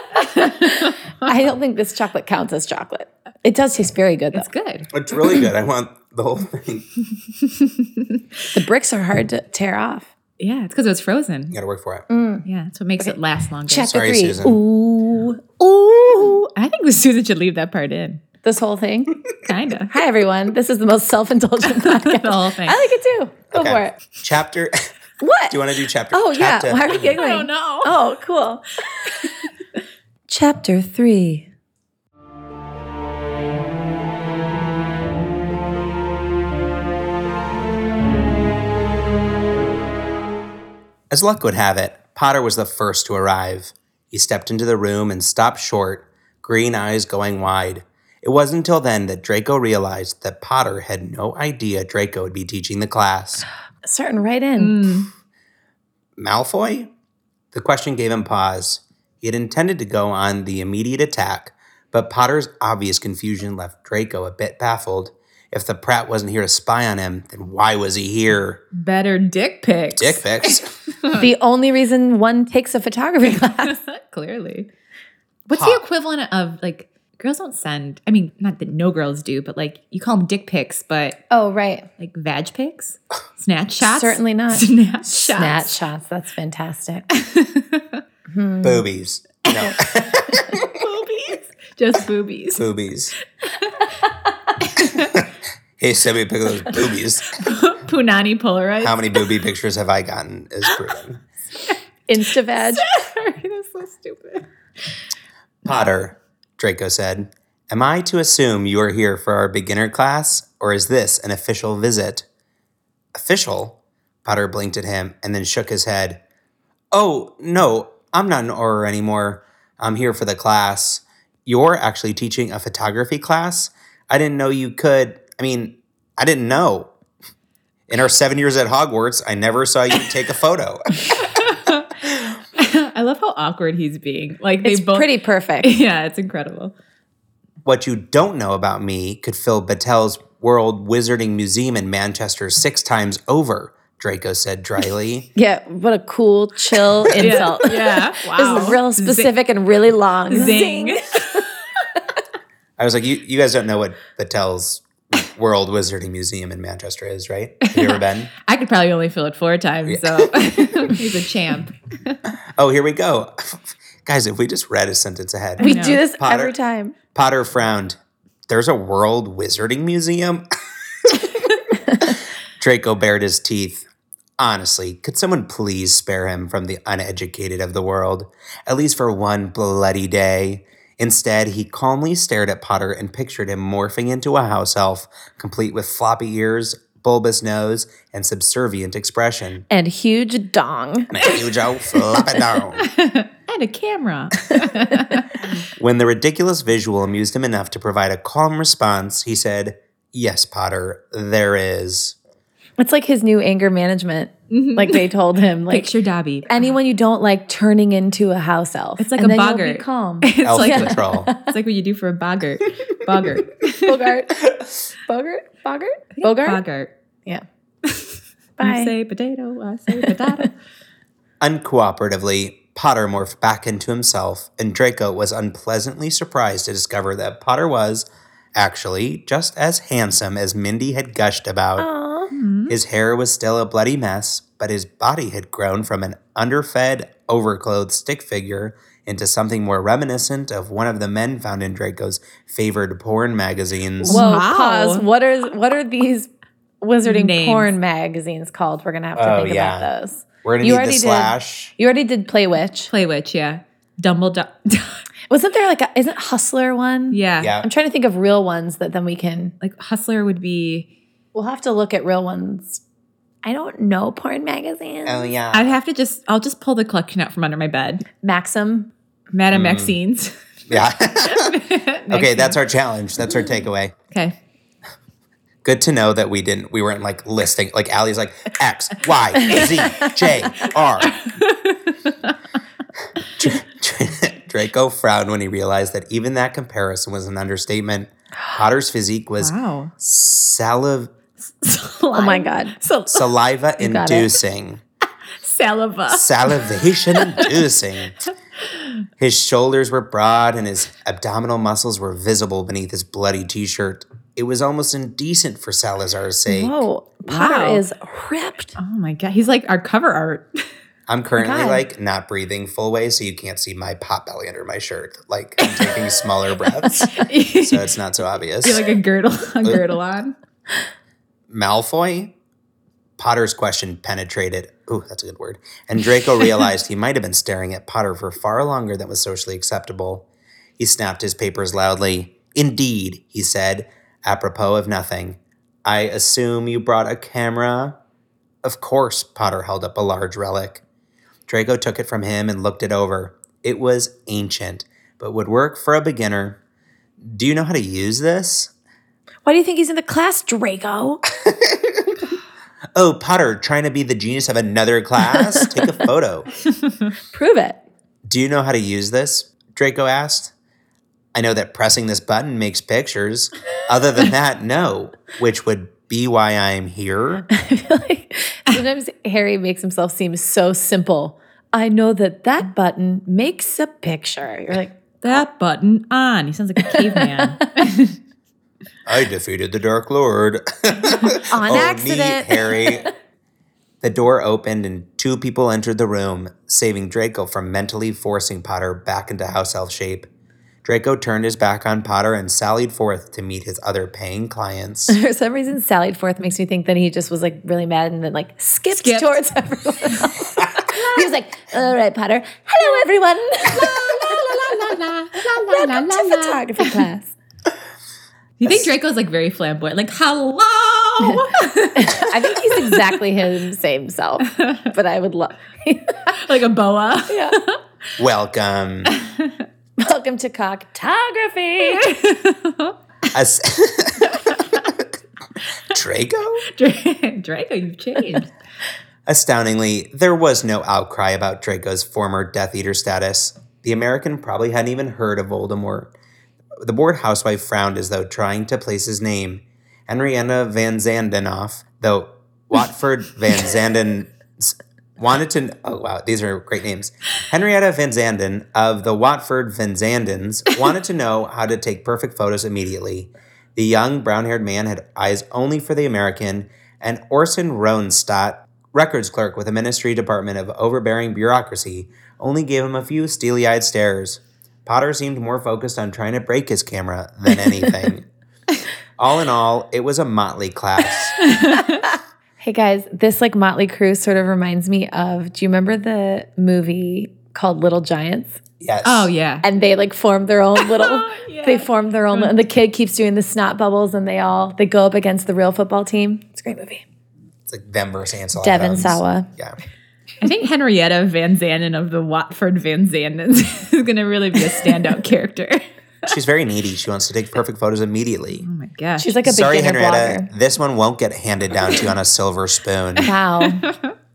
I don't think this chocolate counts as chocolate. It does taste very good though. It's good. it's really good. I want the whole thing. You The bricks are hard to tear off. Yeah, it's because it was frozen. gotta work for it. Yeah, that's what makes it last longer. Chapter Sorry, three. Susan. Mm, Ooh, ooh. I think Susan should leave that part in. This whole thing. Kinda. Hi everyone. This is the most self-indulgent podcast. The whole thing. I like it too. Go Okay. for it. Chapter. What? do you want to do chapter? oh yeah. chapter? Why are we giggling? I don't know. Oh, cool. Chapter three. As luck would have it, Potter was the first to arrive. He stepped into the room and stopped short, green eyes going wide. It wasn't until then that Draco realized that Potter had no idea Draco would be teaching the class. Starting right in. Malfoy? The question gave him pause. He had intended to go on the immediate attack, but Potter's obvious confusion left Draco a bit baffled. If the Prat wasn't here to spy on him, then why was he here? Better dick pics. Dick pics. Hmm. The only reason one takes a photography class. Clearly. What's Pop. the equivalent of like girls don't send? I mean, not that no girls do, but like you call them dick pics, but Oh, right. like vag pics, snatch shots. Certainly not. snatch shots. Snatch shots. That's fantastic. Boobies. No, boobies. Just boobies. boobies. hey, send me a pic of those boobies. Punani Polaroid. How many booby pictures have I gotten is proven. Instaveg. Sorry, that's so stupid. Potter, Draco said, Am I to assume you are here for our beginner class, or is this an official visit? Official? Potter blinked at him and then shook his head. Oh, no, I'm not an auror anymore. I'm here for the class. You're actually teaching a photography class? I didn't know you could. I mean, I didn't know. In our seven years at Hogwarts, I never saw you take a photo. I love how awkward he's being. Like they It's both. pretty perfect. Yeah, it's incredible. What you don't know about me could fill Battel's World Wizarding Museum in Manchester six times over, Draco said dryly. Yeah, what a cool, chill insult. Yeah. Wow. This is real specific and really long. Zing. I was like, you, you guys don't know what Battel's World Wizarding Museum in Manchester is, right? Have you ever been? I could probably only fill it four times, so he's a champ. Oh, here we go. guys, if we just read a sentence ahead. We do this Potter. every time. Potter frowned. There's a World Wizarding Museum? Draco bared his teeth. Honestly, could someone please spare him from the uneducated of the world, at least for one bloody day? Instead, he calmly stared at Potter and pictured him morphing into a house elf, complete with floppy ears, bulbous nose, and subservient expression. And huge dong. And a huge old floppy dong. And a camera. When the ridiculous visual amused him enough to provide a calm response, he said, Yes, Potter, there is. It's like his new anger management. Like they told him, like Mm-hmm. Picture Dobby. anyone you don't like turning into a house elf. It's like a and then you'll boggart. Be calm. Elf like- control. It's like what you do for a boggart. Boggart. Bogart. Bogart. Bogart. Bogart. Boggart. Yeah. You say potato, I say potato. Uncooperatively, Potter morphed back into himself, and Draco was unpleasantly surprised to discover that Potter was, actually, just as handsome as Mindy had gushed about. Hmm. His hair was still a bloody mess, but his body had grown from an underfed, overclothed stick figure into something more reminiscent of one of the men found in Draco's favored porn magazines. Whoa, Wow. pause. What are what are these wizarding Names. porn magazines called? We're gonna have to Oh, think yeah. about those. We're gonna You need already did. the slash. You already did Play Witch. Play witch, yeah. Dumbledore. Wasn't there like a isn't Hustler one? yeah. Yeah. I'm trying to think of real ones that then we can Like Hustler would be we'll have to look at real ones. I don't know porn magazines. Oh yeah. I'd have to just I'll just pull the collection out from under my bed. Maxim. Madame Mm. Maxine's. yeah. okay, Maxine. that's our challenge. That's our takeaway. Okay. Good to know that we didn't. We weren't like listing. Like Allie's like X Y Z J R. Dr- Dr- Draco frowned when he realized that even that comparison was an understatement. Potter's physique was Wow. saliv- Oh my god. So saliva got it. inducing. saliva. salivation inducing. His shoulders were broad and his abdominal muscles were visible beneath his bloody t shirt. It was almost indecent for Salazar's sake. Whoa. Oh Potter Wow. is ripped. Oh my god. He's like our cover art. I'm currently God. like not breathing full way, so you can't see my pot belly under my shirt. Like I'm taking smaller breaths, so like it's not so obvious. a girdle a girdle on. Malfoy? Potter's question penetrated. Ooh, that's a good word. And Draco realized he might have been staring at Potter for far longer than was socially acceptable. He snapped his papers loudly. Indeed, he said, apropos of nothing. I assume you brought a camera? Of course, Potter held up a large relic. Draco took it from him and looked it over. It was ancient, but would work for a beginner. Do you know how to use this? Why do you think he's in the class, Draco? oh, Potter trying to be the genius of another class? Take a photo. Prove it. Do you know how to use this? Draco asked. I know that pressing this button makes pictures. Other than that, no, which would be why I am here. like sometimes Harry makes himself seem so simple. I know that that button makes a picture. You're like, That button on. He sounds like a caveman. I defeated the Dark Lord. on oh, neat, accident. Harry. The door opened and two people entered the room, saving Draco from mentally forcing Potter back into house elf shape. Draco turned his back on Potter and sallied forth to meet his other paying clients. For some reason, sallied forth makes me think that he just was like really mad and then like skipped, Skipped. towards everyone else. he was like, "All right, Potter. Hello, everyone. Welcome to photography class." You think Draco's like very flamboyant, like hello. I think he's exactly his same self, but I would love. like a boa. Welcome. Welcome to cocktography. As- Draco? Dra- Draco, you've changed. Astoundingly, there was no outcry about Draco's former Death Eater status. The American probably hadn't even heard of Voldemort. The bored housewife frowned as though trying to place his name. Henrietta Van Zandenoff, though Watford Van Zanden wanted to. Oh, wow, these are great names. Henrietta Van Zanden of the Watford Van Zandens wanted to know how to take perfect photos immediately. The young brown haired man had eyes only for the American, and Orson Ronstadt, records clerk with a ministry department of overbearing bureaucracy, only gave him a few steely eyed stares. Potter seemed more focused on trying to break his camera than anything. all in all, it was a motley class. hey guys, this like Motley Crue sort of reminds me of. Do you remember the movie called Little Giants? Yes. Oh yeah. And they like formed their own little. yeah. Mm. They formed their own, and the kid keeps doing the snot bubbles, and they all they go up against the real football team. It's a great movie. It's like them versus Ansel. Devin Adams. Sawa. Yeah. I think Henrietta Van Zanen of the Watford Van Zanens is gonna really be a standout character. She's very needy. She wants to take perfect photos immediately. Oh my gosh. She's like a Sorry, beginner Henrietta. blogger. This one won't get handed down to you on a silver spoon. Wow.